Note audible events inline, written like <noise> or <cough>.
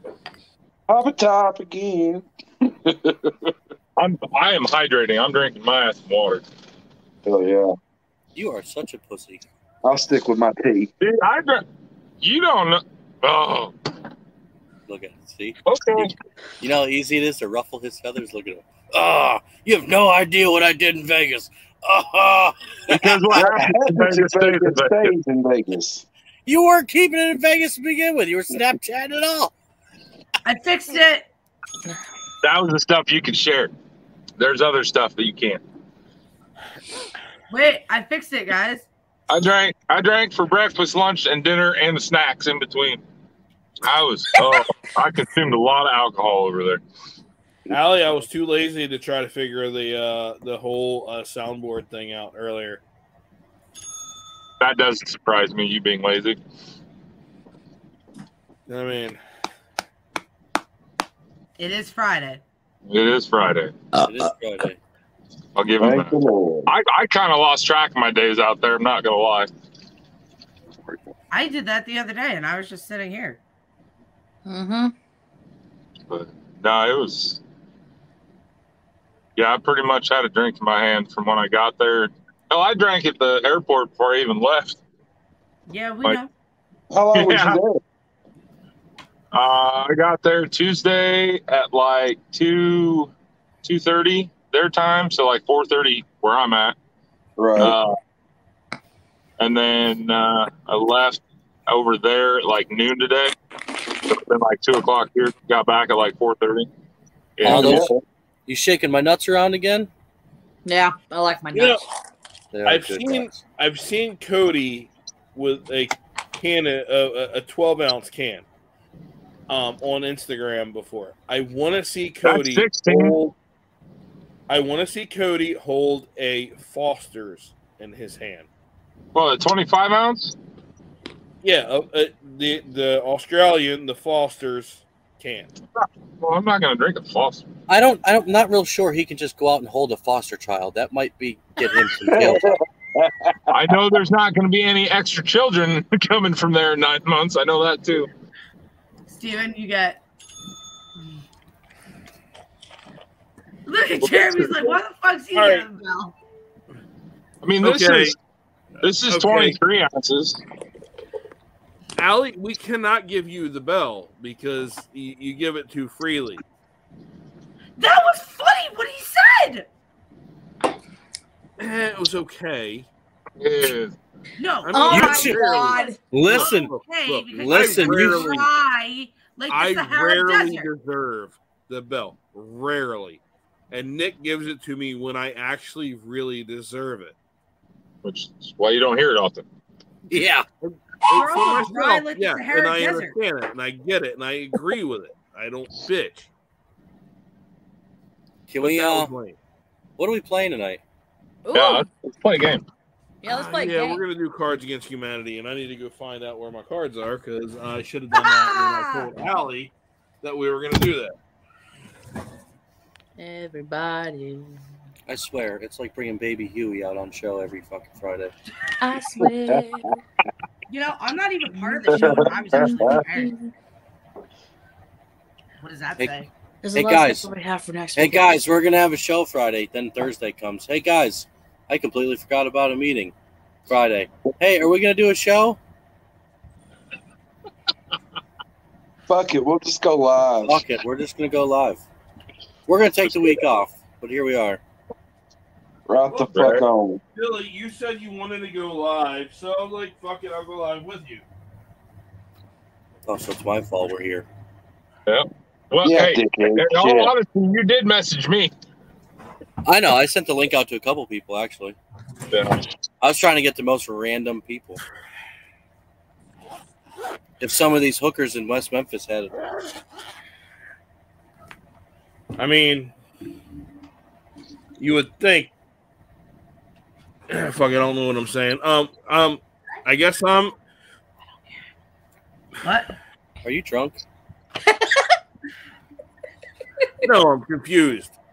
Pop a top again. I'm I am hydrating. I'm drinking my ass some water. Oh yeah, You are such a pussy. I'll stick with my <laughs> tea. Dude, I dr- you don't know Oh, Look at it. See? okay. You know how easy it is to ruffle his feathers? Look at him. Ah, you have no idea what I did in Vegas. Ah, Because what happens in Happens in Vegas stays in Vegas Vegas. stays in Vegas. you weren't keeping it in Vegas to begin with. You were Snapchatting it all. I fixed it. That was the stuff you could share. There's other stuff that you can't. Wait, I fixed it, guys. I drank I drank for breakfast, lunch, and dinner and the snacks in between. I was oh I consumed a lot of alcohol over there. Allie, I was too lazy to try to figure the uh, the whole uh, soundboard thing out earlier. That doesn't surprise me, you being lazy. I mean, It is Friday. It is Friday. it is Friday. I'll give him Thank the that. Lord. I, I kind of lost track of my days out there. I'm not gonna lie. I did that the other day, and I was just sitting here. Mm-hmm. But no, it was. Yeah, I pretty much had a drink in my hand from when I got there. Hell, I drank at the airport before I even left. Yeah, we Like- know. How long Yeah. was Uh, I got there Tuesday at like two, two thirty their time, so like four thirty where I'm at. you there? Right. Uh, and then uh, I left over there at like noon today. So it's been like two o'clock here. Got back at like four thirty. All Yeah, those- you shaking my nuts around again? Yeah, I like my you know, nuts. They're I've good seen- nuts. I've seen Cody with a can, of, uh, a, a 12 ounce can um, on Instagram before. I want to see Cody. That's 16. hold- I want to see Cody hold a Foster's in his hand. Well, a twenty-five ounce. Yeah, uh, uh, the the Australian, the Foster's can. Well, I'm not gonna drink a false. I don't. I don't. Not real sure he can just go out and hold a foster child. That might be get him <laughs> some guilt. I know there's not gonna be any extra children <laughs> coming from there in nine months. I know that too. Steven, you got. Look at Jeremy's like, why the fuck's he All right. getting a bell? I mean, this Okay. is this is Okay. twenty-three ounces. Allie, we cannot give you the bell because you, you give it too freely. <clears throat> That was funny what he said. eh, it was okay. Yeah. No. I mean, Oh you my should- god. Listen, Look, okay, look, because listen, I you- rarely- try like the I Sahara rarely Desert. deserve the belt. Rarely. And Nick gives it to me when I actually really deserve it. Which is why you don't hear it often. Yeah. You're For also dry myself, like yeah, the and Sahara I Desert. understand it, and I get it, and I agree with it. I don't bitch. Can we? That Uh, was lame. what are we playing tonight? Ooh. Yeah, let's- let's play a game. Yeah, let's Ah, play a yeah, game. we're gonna do Cards Against Humanity, and I need to go find out where my cards are because I should have done that Ah! when I told Allie that we were gonna do that. Everybody. I swear, it's like bringing Baby Huey out on show every fucking Friday. I swear. You know, I'm not even part of the show. but I was actually tired. What does that Hey, say? There's Hey, lot of stuff guys. that we have for next Hey week. guys, we're gonna have a show Friday. Then Thursday comes. Hey guys, I completely forgot about a meeting Friday. Hey, are we gonna do a show? Fuck it, we'll just go live. Fuck it, we're just gonna go live. We're gonna take the week off, but here we are. Right the fuck on. Billy, you said you wanted to go live, so I was like, "Fuck it, I'll go live with you." Oh, so it's my fault we're here. Well, Yeah, hey, dickhead. in all Shit. honesty, you did message me. I know. I sent the link out to a couple people actually. <laughs> Yeah. I was trying to get the most random people. If some of these hookers in West Memphis had it, I mean, you would think. Fuck, I don't know what I'm saying. Um, um, I guess I'm. What? are you drunk? No, I'm confused.